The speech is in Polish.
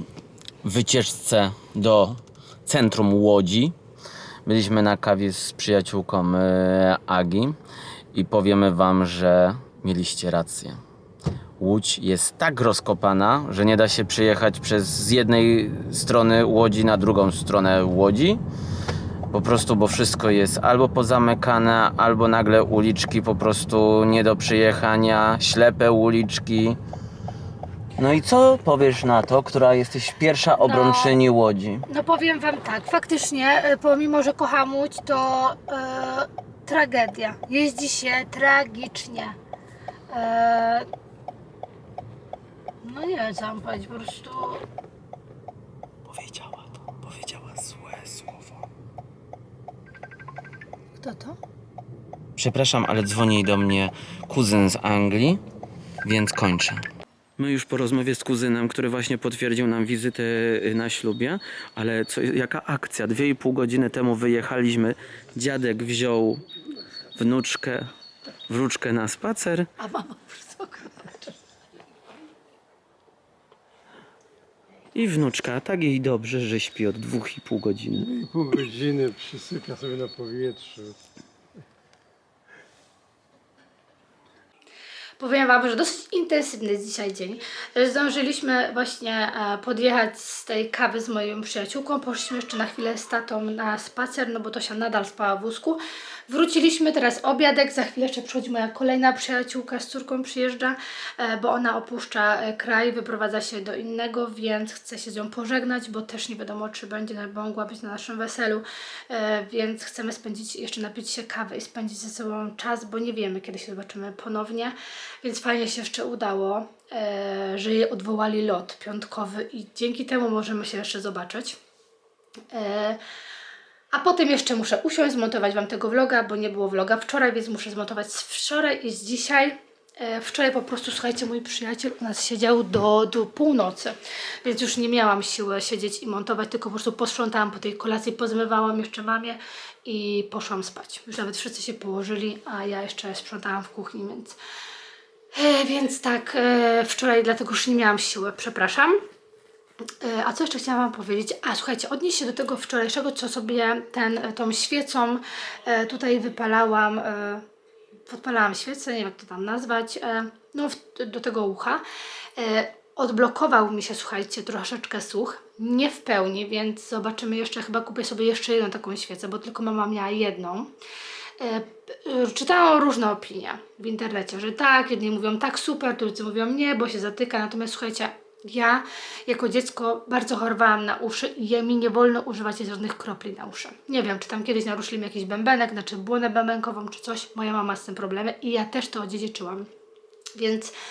wycieczce do centrum Łodzi. Byliśmy na kawie z przyjaciółką e, Agi i powiemy Wam, że mieliście rację. Łódź jest tak rozkopana, że nie da się przyjechać przez z jednej strony Łodzi na drugą stronę Łodzi. Po prostu, bo wszystko jest albo pozamykane, albo nagle uliczki po prostu nie do przyjechania, ślepe uliczki. No i co powiesz na to, która jesteś pierwsza obrończyni Łodzi? No powiem wam tak, faktycznie, e, pomimo że kocham Łódź, to e, tragedia. Jeździ się tragicznie. E, no nie wiem co mam powiedzieć, po prostu Powiedziała to, powiedziała złe słowo. kto to? Przepraszam, ale dzwoni do mnie kuzyn z Anglii, więc kończę. My już po rozmowie z kuzynem, który właśnie potwierdził nam wizytę y, na ślubie, ale co, jaka akcja? Dwie i pół godziny temu wyjechaliśmy. Dziadek wziął wnuczkę, wróczkę na spacer. A mama wysoko. I wnuczka, tak jej dobrze, że śpi od dwóch i pół godziny. pół godziny przysypia sobie na powietrzu. Powiem Wam, że dosyć intensywny dzisiaj dzień. Zdążyliśmy właśnie e, podjechać z tej kawy z moją przyjaciółką. Poszliśmy jeszcze na chwilę z tatą na spacer, no bo to się nadal spała w wózku. Wróciliśmy, teraz obiadek, za chwilę jeszcze przychodzi moja kolejna przyjaciółka z córką przyjeżdża, e, bo ona opuszcza e, kraj, wyprowadza się do innego, więc chcę się z nią pożegnać, bo też nie wiadomo, czy będzie mogła być na naszym weselu, e, więc chcemy spędzić, jeszcze napić się kawy i spędzić ze sobą czas, bo nie wiemy, kiedy się zobaczymy ponownie, więc fajnie się jeszcze udało, że jej odwołali lot piątkowy i dzięki temu możemy się jeszcze zobaczyć. A potem jeszcze muszę usiąść, zmontować Wam tego vloga, bo nie było vloga wczoraj, więc muszę zmontować z wczoraj i z dzisiaj. E, Wczoraj po prostu, słuchajcie, mój przyjaciel u nas siedział do, do północy, więc już nie miałam siły siedzieć i montować, tylko po prostu posprzątałam po tej kolacji, pozmywałam jeszcze mamie i poszłam spać. Już nawet wszyscy się położyli, a ja jeszcze sprzątałam w kuchni, więc E, więc tak, e, wczoraj dlatego już nie miałam siły, przepraszam. E, A co jeszcze chciałam Wam powiedzieć? A słuchajcie, odnieść się do tego wczorajszego, co sobie ten, e, tą świecą e, tutaj wypalałam. Podpalałam świecę, nie wiem jak to tam nazwać, no do tego ucha. Odblokował mi się, słuchajcie, troszeczkę słuch. Nie w pełni, więc zobaczymy jeszcze, chyba kupię sobie jeszcze jedną taką świecę, bo tylko mama miała jedną. Czytałam różne opinie w internecie, że tak, jedni mówią tak super, drudzy mówią nie, bo się zatyka. Natomiast słuchajcie, ja jako dziecko bardzo chorowałam na uszy i mi nie wolno używać żadnych kropli na uszy. Nie wiem, czy tam kiedyś naruszyli mi jakiś bębenek, znaczy błonę bębenkową czy coś. Moja mama z tym problemy i ja też to odziedziczyłam. Więc